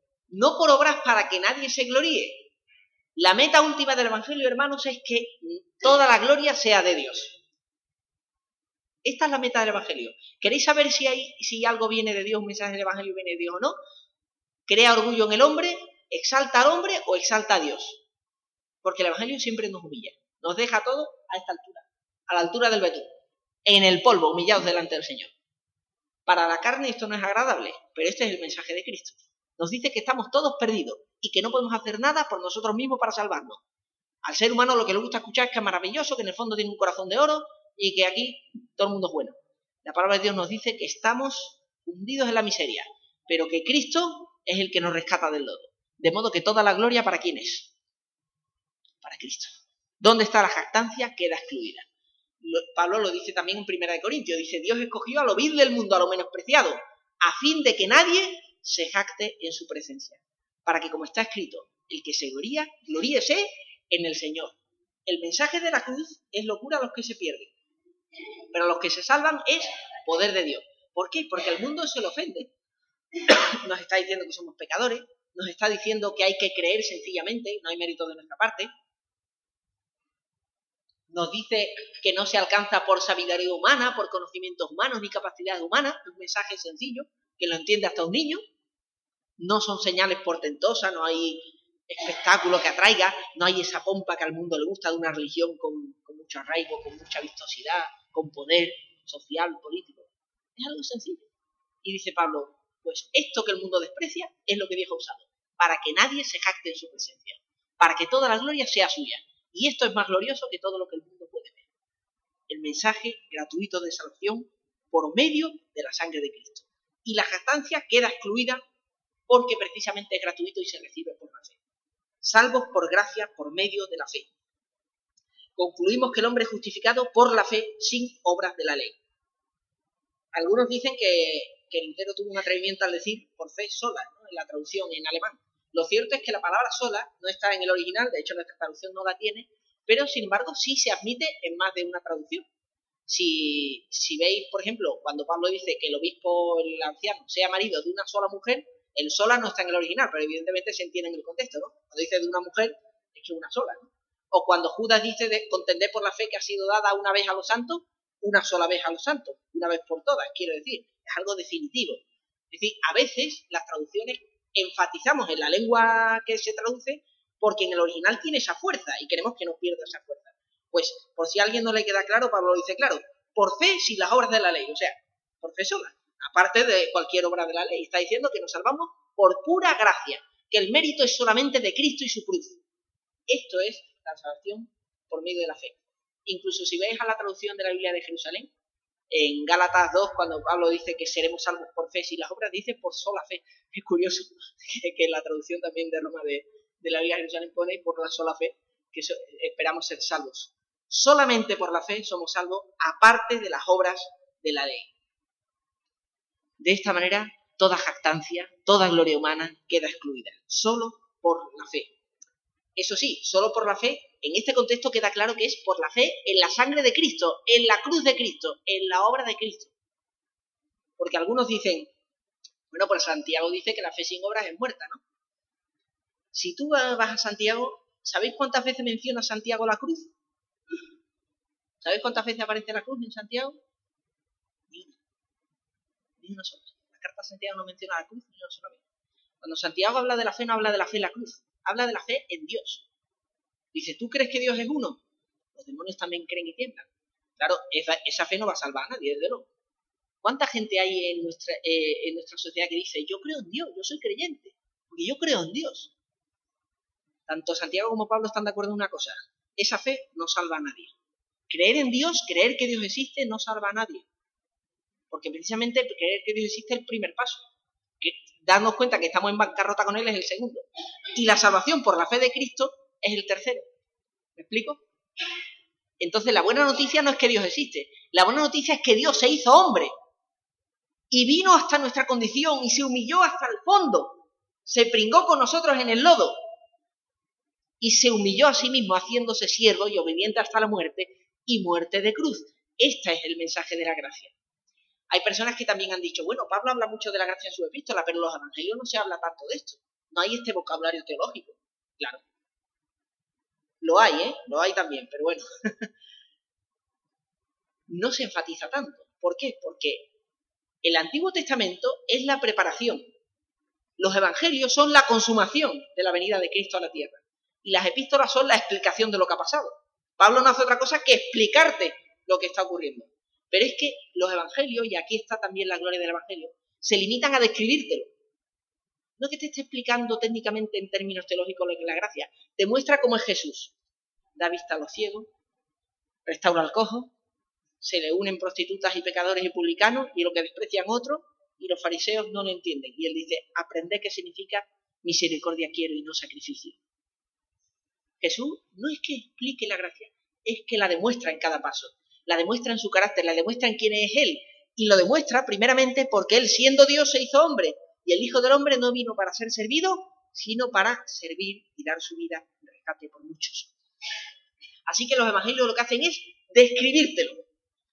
No por obras para que nadie se gloríe, la meta última del Evangelio, hermanos, es que toda la gloria sea de Dios. Esta es la meta del Evangelio. ¿Queréis saber si, hay, si algo viene de Dios, un mensaje del Evangelio viene de Dios o no? ¿Crea orgullo en el hombre? ¿Exalta al hombre o exalta a Dios? Porque el Evangelio siempre nos humilla. Nos deja todo a esta altura, a la altura del betún, en el polvo, humillados delante del Señor. Para la carne esto no es agradable, pero este es el mensaje de Cristo. Nos dice que estamos todos perdidos y que no podemos hacer nada por nosotros mismos para salvarnos. Al ser humano lo que le gusta escuchar es que es maravilloso, que en el fondo tiene un corazón de oro y que aquí todo el mundo es bueno. La palabra de Dios nos dice que estamos hundidos en la miseria, pero que Cristo es el que nos rescata del lodo. De modo que toda la gloria para quién es? Para Cristo. ¿Dónde está la jactancia? Queda excluida. Pablo lo dice también en Primera de Corintios. Dice, Dios escogió a lo vil del mundo, a lo menospreciado, a fin de que nadie se jacte en su presencia. Para que, como está escrito, el que se gloría, gloríese en el Señor. El mensaje de la cruz es locura a los que se pierden, pero a los que se salvan es poder de Dios. ¿Por qué? Porque al mundo se le ofende. Nos está diciendo que somos pecadores, nos está diciendo que hay que creer sencillamente, no hay mérito de nuestra parte. Nos dice que no se alcanza por sabiduría humana, por conocimientos humanos ni capacidades humanas, un mensaje sencillo que lo entiende hasta un niño no son señales portentosas, no hay espectáculo que atraiga, no hay esa pompa que al mundo le gusta de una religión con, mucho arraigo, con mucha vistosidad, con poder. social, político. Es algo sencillo. Y dice Pablo, pues esto que el mundo desprecia es lo que Dios ha usado, para que nadie se jacte en su presencia, para que toda la gloria sea suya. Y esto es más glorioso que todo lo que el mundo puede ver. El mensaje gratuito de salvación por medio de la sangre de Cristo. Y la jactancia queda excluida porque precisamente es gratuito y se recibe por la fe. Salvos por gracia por medio de la fe. Concluimos que el hombre es justificado por la fe sin obras de la ley. Algunos dicen que, que Lutero tuvo un atrevimiento al decir por fe sola, en la traducción en alemán. Lo cierto es que la palabra sola no está en el original, de hecho nuestra traducción no la tiene, pero sin embargo sí se admite en más de una traducción. Si, si veis, por ejemplo, cuando Pablo dice que el obispo, el anciano, sea marido de una sola mujer, el sola no está en el original, pero evidentemente se entiende en el contexto, ¿no? Cuando dice de una mujer, es que una sola, ¿no? O cuando Judas dice de contender por la fe que ha sido dada una vez a los santos, una sola vez a los santos, una vez por todas, quiero decir, es algo definitivo. Es decir, a veces las traducciones enfatizamos en la lengua que se traduce porque en el original tiene esa fuerza y queremos que no pierda esa fuerza. Pues, por si a alguien no le queda claro, Pablo lo dice claro, por fe sin las obras de la ley, o sea, por fe sola aparte de cualquier obra de la ley. Está diciendo que nos salvamos por pura gracia, que el mérito es solamente de Cristo y su cruz. Esto es la salvación por medio de la fe. Incluso si veis a la traducción de la Biblia de Jerusalén, en Gálatas 2, cuando Pablo dice que seremos salvos por fe, si las obras dice por sola fe. Es curioso que, la traducción también de Roma de, de, la Biblia de Jerusalén pone por la sola fe, que esperamos ser salvos. Solamente por la fe somos salvos, aparte de las obras de la ley. De esta manera, toda jactancia, toda gloria humana queda excluida, solo por la fe. Eso sí, solo por la fe, en este contexto queda claro que es por la fe en la sangre de Cristo, en la cruz de Cristo, en la obra de Cristo. Porque algunos dicen, bueno, pues Santiago dice que la fe sin obras es muerta, ¿no? Si tú vas a Santiago, ¿sabéis cuántas veces menciona Santiago la cruz? ¿Sabéis cuántas veces aparece la cruz en Santiago? Una sola. La carta de Santiago no menciona la cruz ni una sola vez. Cuando Santiago habla de la fe, no habla de la fe en la cruz, habla de la fe en Dios. Dice, ¿tú crees que Dios es uno? Los demonios también creen y tiemblan. Claro, esa, fe no va a salvar a nadie, desde luego. ¿Cuánta gente hay en nuestra, eh, en nuestra sociedad que dice, yo creo en Dios, yo soy creyente, porque yo creo en Dios? Tanto Santiago como Pablo están de acuerdo en una cosa, esa fe no salva a nadie. Creer en Dios, creer que Dios existe, no salva a nadie. Porque precisamente creer que Dios existe es el primer paso. Darnos cuenta que estamos en bancarrota con Él es el segundo. Y la salvación por la fe de Cristo es el tercero. ¿Me explico? Entonces la buena noticia no es que Dios existe. La buena noticia es que Dios se hizo hombre. Y vino hasta nuestra condición y se humilló hasta el fondo. Se pringó con nosotros en el lodo. Y se humilló a sí mismo haciéndose siervo y obediente hasta la muerte y muerte de cruz. Este es el mensaje de la gracia. Hay personas que también han dicho, bueno, Pablo habla mucho de la gracia en su epístola, pero en los evangelios no se habla tanto de esto. No hay este vocabulario teológico. Claro. Lo hay, ¿eh? Lo hay también, pero bueno. no se enfatiza tanto. ¿Por qué? Porque el Antiguo Testamento es la preparación. Los evangelios son la consumación de la venida de Cristo a la tierra. Y las epístolas son la explicación de lo que ha pasado. Pablo no hace otra cosa que explicarte lo que está ocurriendo. Pero es que los evangelios, y aquí está también la gloria del evangelio, se limitan a describírtelo. No que te esté explicando técnicamente en términos teológicos lo que es la gracia. Te muestra cómo es Jesús. Da vista a los ciegos, restaura al cojo, se le unen prostitutas y pecadores y publicanos y lo que desprecian otros y los fariseos no lo entienden. Y él dice, aprende qué significa misericordia quiero y no sacrificio. Jesús no es que explique la gracia, es que la demuestra en cada paso la demuestra en su carácter, la demuestra en quién es Él. Y lo demuestra primeramente porque Él, siendo Dios, se hizo hombre. Y el Hijo del Hombre no vino para ser servido, sino para servir y dar su vida en rescate por muchos. Así que los evangelios lo que hacen es describírtelo.